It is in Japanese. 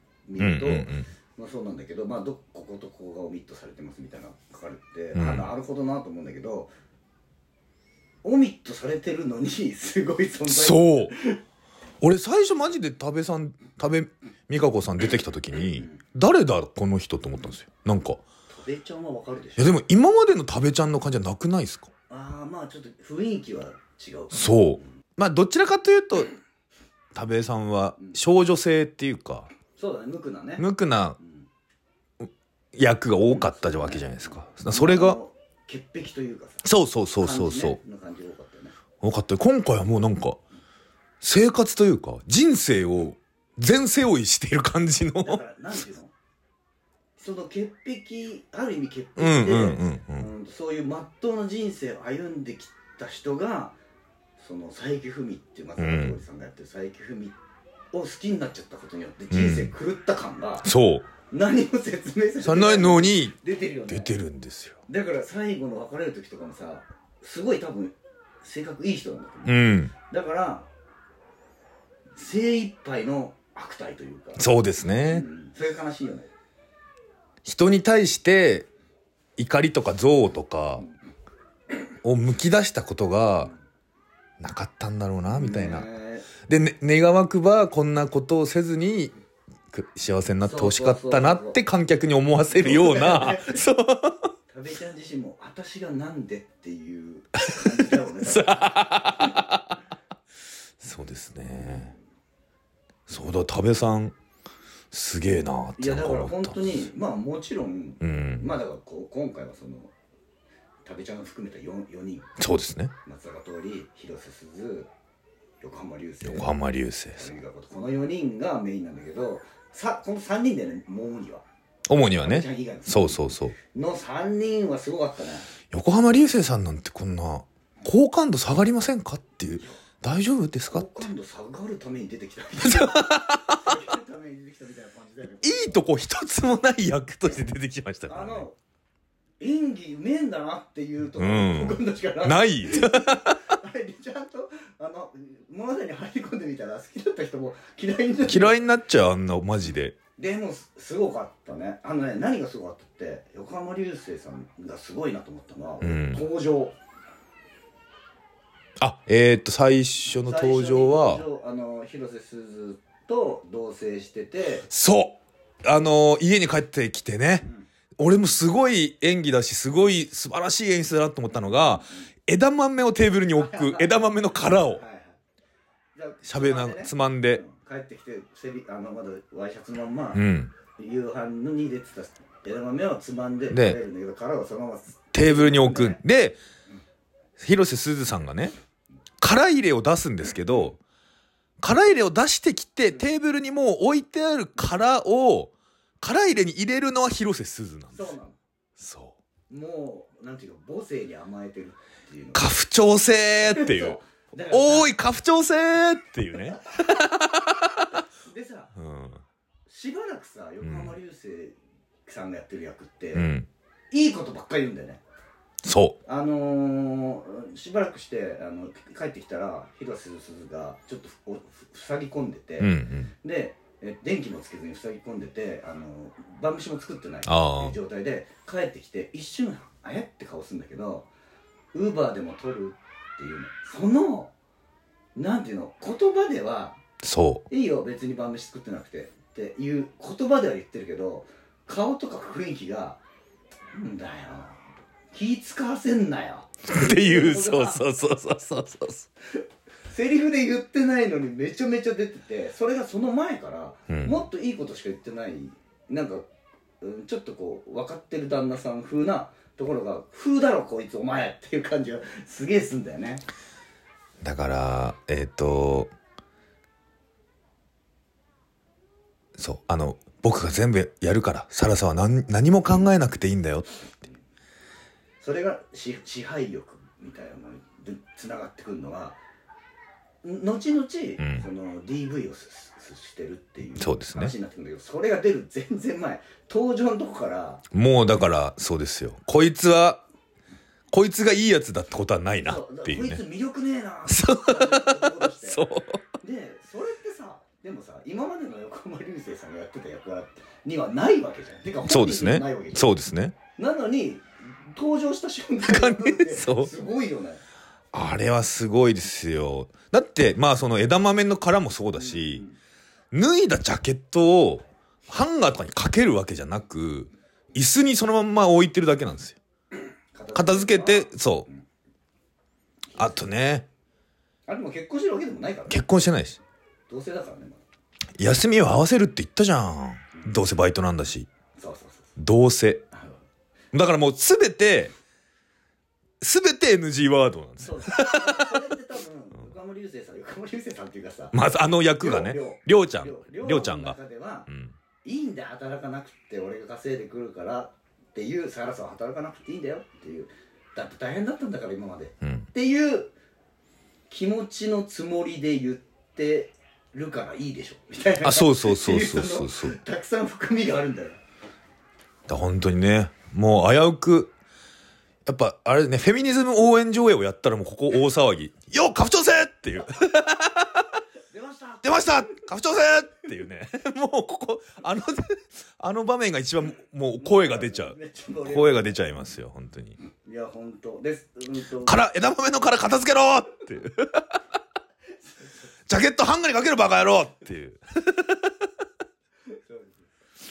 見うんると、うんうんまあそうなんだけど、まあ、どこことここがオミットされてますみたいなの書かれて、うんあなるほどなと思うんだけどオミットされてるのに すごい存在。そう。俺最初マジで多部さん多部未華子さん出てきた時に誰だこの人と思ったんですよ。なんか。トベちゃんは分かるでしょ。いやでも今までの多部ちゃんの感じはなくないですか？ああまあちょっと雰囲気は違う。そう。まあどちらかというと多部さんは少女性っていうか。そうだね無垢なね。無垢なうん役が多かったわけじゃないですか。それが潔癖というかさ。そうそうそうそうそう、ね。多かった。よね今回はもうなんか生活というか人生を全背負いしている感じの。だからなんていうの？その潔癖ある意味潔癖で、うんうんうんうん。うんそういうまっとうな人生を歩んできた人がその佐伯文っていう松坂桃李さんがやってる佐伯文を好きになっちゃったことによって人生狂った感がそう何も説明さないのに出てるよね。出てるんですよ。だから最後の別れる時とかもさすごい多分性格いい人なんだと思う、うん。だから精一杯の悪態というか。そうですね。うん。それが悲しいよね。人に対して怒りとか憎悪とかをむき出したことがなかったんだろうなみたいな。ね。で、ね、願わくばこんなことをせずにく幸せになってほしかったなって観客に思わせるような。そう 食べちゃん自身も私がなんでっていう。感じだろうねそうですね。そうだ多部さんすげえなっいてやだから本当にまあもちろん、うん。まあだからこう今回はその食べちゃんを含めた 4, 4人。そうですね。松坂桃李広瀬すず横浜流星。横浜流星この4人がメインなんだけどさこの3人だよねもうには。主にはね。そうそうそう。の3人はすごかったね。横浜流星さんなんてこんな好感度下がりませんかっていう。大丈夫ですかって。今度下がるために出てきたみたいな。下がるために出てきたみたいいいとこ一つもない役として出てきましたからね。あの演技うめえんだなっていうところうん。ないちゃんとあの物語に入り込んでみたら好きだった人も嫌いになって嫌いになっちゃうあんなマジで。でもすすごかったね。あのね何がすごかったって横浜流星さんがすごいなと思ったのは、うん。登場。あえー、っと最初の登場は？最初に登場あの広瀬すずと同棲してて。そう。あの家に帰ってきてね、ん。俺もすごい演技だしすごい素晴らしい演出だなと思ったのが枝豆をテーブルに置く枝豆の殻を。はいはい。じゃあしゃべなつまんでうん帰ってきてセリあのまだワイシャツのまんま、うん。夕飯に出てた枝豆をつまんで食でべるんだけど殻をそのままテーブルに置く。ね。で広瀬すずさんがね殻入れを出すんですけど殻入れを出してきてテーブルにもう置いてある殻を殻入れに入れるのは広瀬すずなんですそうなの。そう。もうなんていうか母性に甘えてる家父長制っていう。おーい家父長制っていうね。でさうん。しばらくさ横浜流星さんがやってる役って、うん。いいことばっかり言うんだよね。そあのー、しばらくしてあの帰ってきたら広瀬すずがちょっとふ塞ぎ込んでて、ううんうん。でえ電気もつけずに塞ぎ込んでてあの晩飯も作ってないっていう状態で帰ってきて一瞬あやって顔するんだけどウーバーでも撮るっていうの。そのなんていうの？言葉ではそいいよ別に晩飯作ってなくてっていう言葉では言ってるけど顔とか雰囲気が「んだよ。気使わせんなよ」うっていうそうそうそうそうそうそう。セリフで言ってないのにめちゃめちゃ出ててそれがその前から、うん。もっといいことしか言ってないなんか、うん、ちょっとこう分かってる旦那さん風なところが「風だろこいつお前」っていう感じがすげえすんだよね。だからえっ、とそうあの僕が全部やるからサラサは何何も考えなくていいんだよそれが支支配力みたいなのにつながってくるのがん後々、ん。その DV をすすしてるっていうそうですね。話になってくるんだけどそれが出る全然前登場のとこからもうだからそうですよ。こいつはこいつがいいやつだってことはないなっていうね。こいつ魅力ねえな そう。そう。でそれってさでもさ今までの横浜流星さんがやってた役柄にはないわけじゃん。てかそうですね。そうですね。なのに登場した瞬間に そう。すごいよねあれはすごいですよ。だってまあその枝豆の殻もそうだし、脱いだジャケットをハンガーとかにかけるわけじゃなく椅子にそのまんま置いてるだけなんですよ。片付けてそう。あとね。あれも結婚してるわけでもないからね。結婚してないし。同性だからねまだ。休みを合わせるって言ったじゃん。どうせバイトなんだし。そうそうそうどうせ。そうだからもう全て全て NG ワードなんです。よそうそうそれって多分横浜流星さん横浜流星さんっていうかさまずあの役がねりょうりょうちゃん。りょうちゃんが。の中ではうん。いいんだよ働かなくって俺が稼いでくるからっていうサラさんは働かなくていいんだよっていうだって大変だったんだから今まで。っうん。ていう気持ちのつもりで言ってるからいいでしょみたいな。あそうそうそうそうそう。そうのたくさん含みがあるんだよ。だ本当にねもう危うくやっぱあれねフェミニズム応援上映をやったらもうここ大騒ぎ「よっ家父長制!」っていう出ましした出ました家父長制っていうね。もうここ、あの、あの場面が一番もう声が出ちゃう。声が出ちゃいますよ、本当に。いや本当ですうんと殻、枝豆の殻片付けろっていう。ジャケットハンガーにかけるバカ野郎っていう。